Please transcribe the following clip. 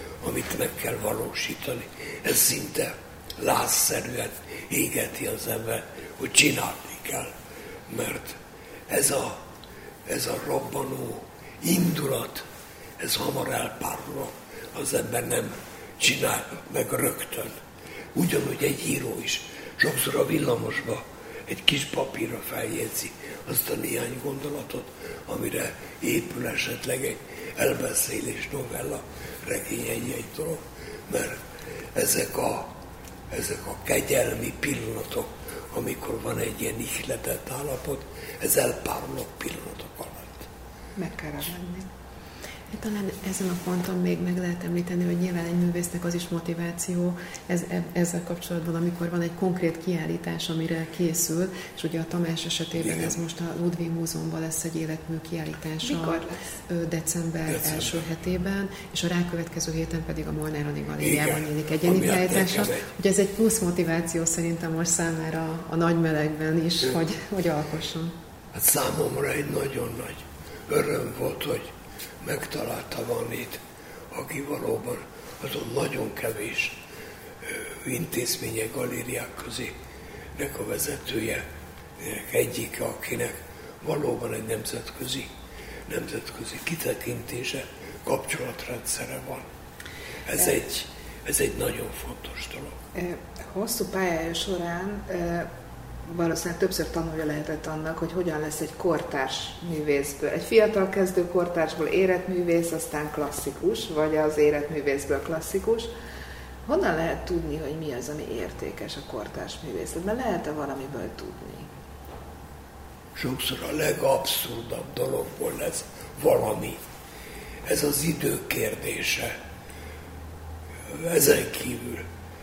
amit meg kell valósítani. Ez szinte lázszerűen égeti az ember, hogy csinálni kell. Mert ez a, ez a robbanó indulat, ez hamar elpárol, az ember nem csinál meg rögtön. Ugyanúgy egy író is. Sokszor a villamosba egy kis papírra feljegyzi azt a néhány gondolatot, amire épül esetleg egy elbeszélés novella, regény egy-egy dolog, mert ezek a, ezek a kegyelmi pillanatok, amikor van egy ilyen ihletett állapot, ez elpárolog pillanatok alatt. Meg kell venni. Talán ezen a ponton még meg lehet említeni, hogy nyilván egy művésznek az is motiváció ez, ezzel kapcsolatban, amikor van egy konkrét kiállítás, amire készül, és ugye a Tamás esetében Igen. ez most a Ludwig Múzeumban lesz egy életmű kiállítása Mikor lesz? december, december első hetében, és a rákövetkező héten pedig a Molnár galériában nyílik egy kiállítása. Ugye ez egy plusz motiváció szerintem most számára a nagy melegben is, hogy, hogy alkosson. Hát számomra egy nagyon nagy öröm volt, hogy megtalálta Vanit, aki valóban azon nagyon kevés intézmények, galériák közé nek a vezetője, egyike, akinek valóban egy nemzetközi, nemzetközi kitekintése, kapcsolatrendszere van. Ez egy, ez egy nagyon fontos dolog. Hosszú pályája során valószínűleg többször tanulja lehetett annak, hogy hogyan lesz egy kortárs művészből. Egy fiatal kezdő kortársból éretművész, aztán klasszikus, vagy az éretművészből klasszikus. Honnan lehet tudni, hogy mi az, ami értékes a kortárs művészetben? Lehet-e valamiből tudni? Sokszor a legabszurdabb dologból lesz valami. Ez az idő kérdése. Ezen kívül